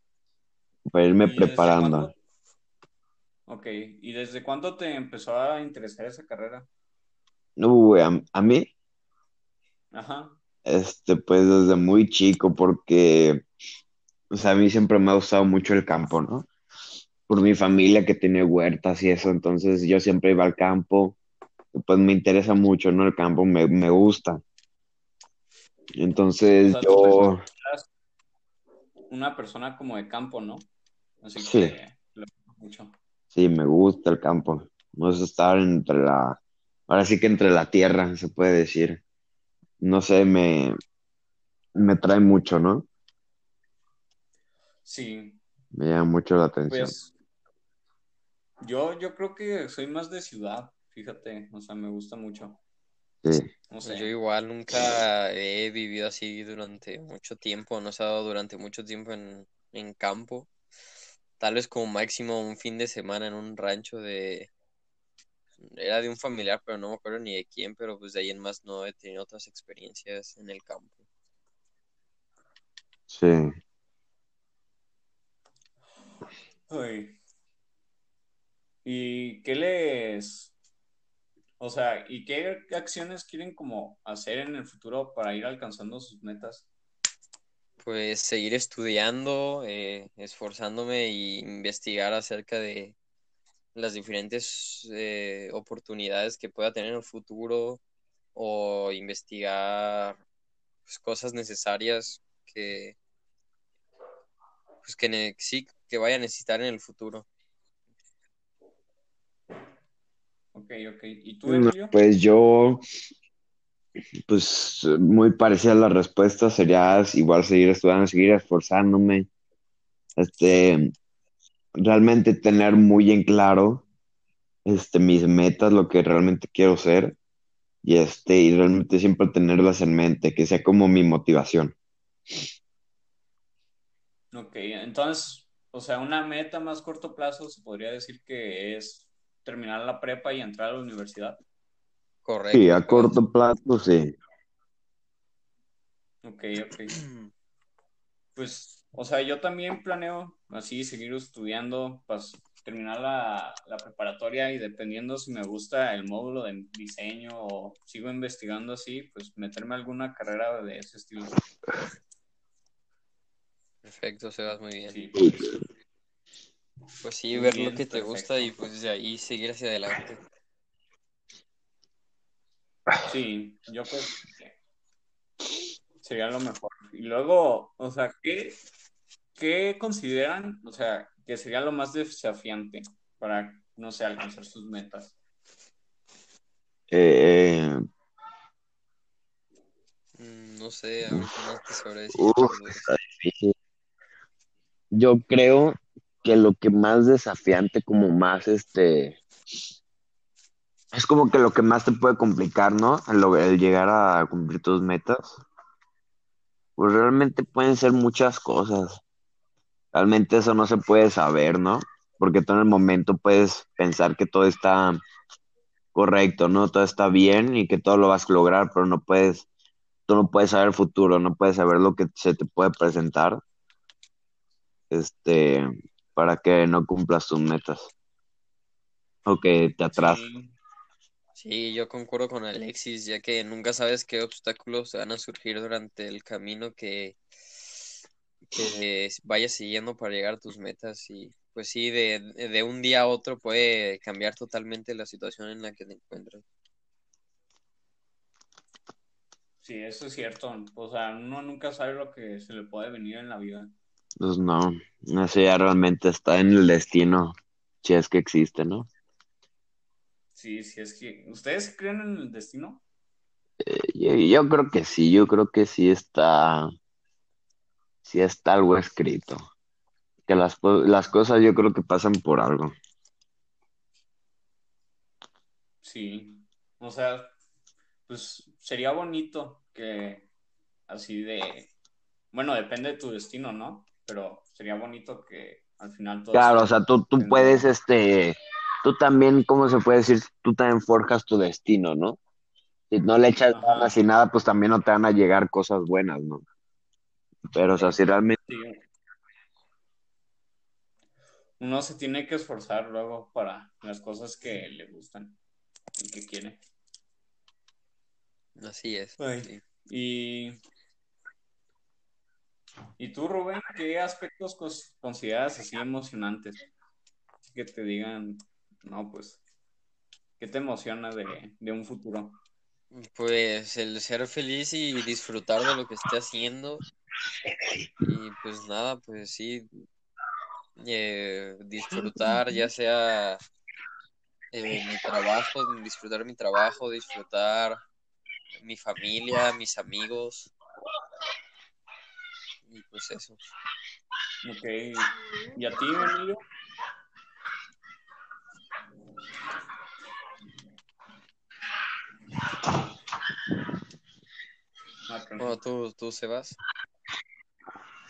para irme ¿Y desde preparando. cuándo? Ok. ¿Y desde cuándo te empezó a interesar esa carrera? Uy, a, a mí, Ajá. este pues desde muy chico porque, o sea, a mí siempre me ha gustado mucho el campo, ¿no? Por mi familia que tiene huertas y eso, entonces yo siempre iba al campo, pues me interesa mucho, ¿no? El campo me, me gusta. O Entonces sea, tú te yo, consideras una persona como de campo, ¿no? Así sí, que lo mucho. sí, me gusta el campo. Me gusta estar entre la, ahora sí que entre la tierra, se puede decir. No sé, me, me trae mucho, ¿no? Sí. Me llama mucho la atención. Pues yo, yo creo que soy más de ciudad, fíjate. O sea, me gusta mucho. Sí, No Yo sé. igual nunca he vivido así durante mucho tiempo, no he estado durante mucho tiempo en, en campo, tal vez como máximo un fin de semana en un rancho de, era de un familiar, pero no me acuerdo ni de quién, pero pues de ahí en más no he tenido otras experiencias en el campo. sí. Ay. ¿Y qué les, o sea, y qué acciones quieren como hacer en el futuro para ir alcanzando sus metas? Pues seguir estudiando, eh, esforzándome y investigar acerca de las diferentes eh, oportunidades que pueda tener en el futuro o investigar pues, cosas necesarias que pues que ne- sí que vaya a necesitar en el futuro. Ok, ok. ¿Y tú, Emilio? Pues yo, pues muy parecida a la respuesta, sería igual seguir estudiando, seguir esforzándome, este, realmente tener muy en claro, este, mis metas, lo que realmente quiero ser, y este, y realmente siempre tenerlas en mente, que sea como mi motivación. Ok, entonces, o sea, una meta más corto plazo se podría decir que es terminar la prepa y entrar a la universidad. Correcto. Sí, a pues. corto plazo, sí. Ok, ok. Pues, o sea, yo también planeo así seguir estudiando, pas- terminar la, la preparatoria y dependiendo si me gusta el módulo de diseño o sigo investigando así, pues meterme a alguna carrera de ese estilo. Perfecto, Sebas, muy bien. Sí. Pues sí, Muy ver lo bien, que te gusta y perfecto. pues de ahí seguir hacia adelante. Sí, yo creo que sería lo mejor. Y luego, o sea, ¿qué, qué consideran, o sea, que sería lo más desafiante para, no sé, alcanzar sus metas? Eh, Mm, No sé, a ver qué más te sabré decir. Uf, sobre eso. está difícil. Yo creo que lo que más desafiante, como más este, es como que lo que más te puede complicar, ¿no? El, log- el llegar a cumplir tus metas. Pues realmente pueden ser muchas cosas. Realmente eso no se puede saber, ¿no? Porque tú en el momento puedes pensar que todo está correcto, ¿no? Todo está bien y que todo lo vas a lograr, pero no puedes, tú no puedes saber el futuro, no puedes saber lo que se te puede presentar, este, para que no cumplas tus metas o que te atrases. Sí, Sí, yo concuerdo con Alexis, ya que nunca sabes qué obstáculos van a surgir durante el camino que, que vayas siguiendo para llegar a tus metas. Y pues sí, de, de un día a otro puede cambiar totalmente la situación en la que te encuentras. sí, eso es cierto. O sea, uno nunca sabe lo que se le puede venir en la vida. Pues no, eso ya realmente está en el destino, si es que existe, ¿no? Sí, sí, es que, ¿ustedes creen en el destino? Eh, Yo, yo creo que sí, yo creo que sí está, sí está algo escrito, que las, po- las cosas yo creo que pasan por algo. Sí. O sea, pues sería bonito que así de, bueno, depende de tu destino, ¿no? Pero sería bonito que al final todo Claro, o sea sea, tú, tú puedes, dentro- este, tú también, ¿cómo se puede decir? Tú también forjas tu destino, ¿no? Si no le echas ganas Ajá, y nada, pues también no te van a llegar cosas buenas, ¿no? Pero, o sea, si Correcto. realmente, sí. Uno se tiene que esforzar luego para las cosas que le gustan y que quiere. Así es. Ay. sí. Y, y tú, Rubén, ¿qué aspectos cos- consideras así emocionantes? Que te digan, no, pues, ¿qué te emociona de, de un futuro? Pues el ser feliz y disfrutar de lo que esté haciendo. Y pues nada, pues sí, eh, disfrutar ya sea eh, mi trabajo, disfrutar mi trabajo, disfrutar mi familia, mis amigos y pues eso. Ok. ¿Y a ti, Emilio? Ah, Bueno, perdón. tú, tú, Sebas.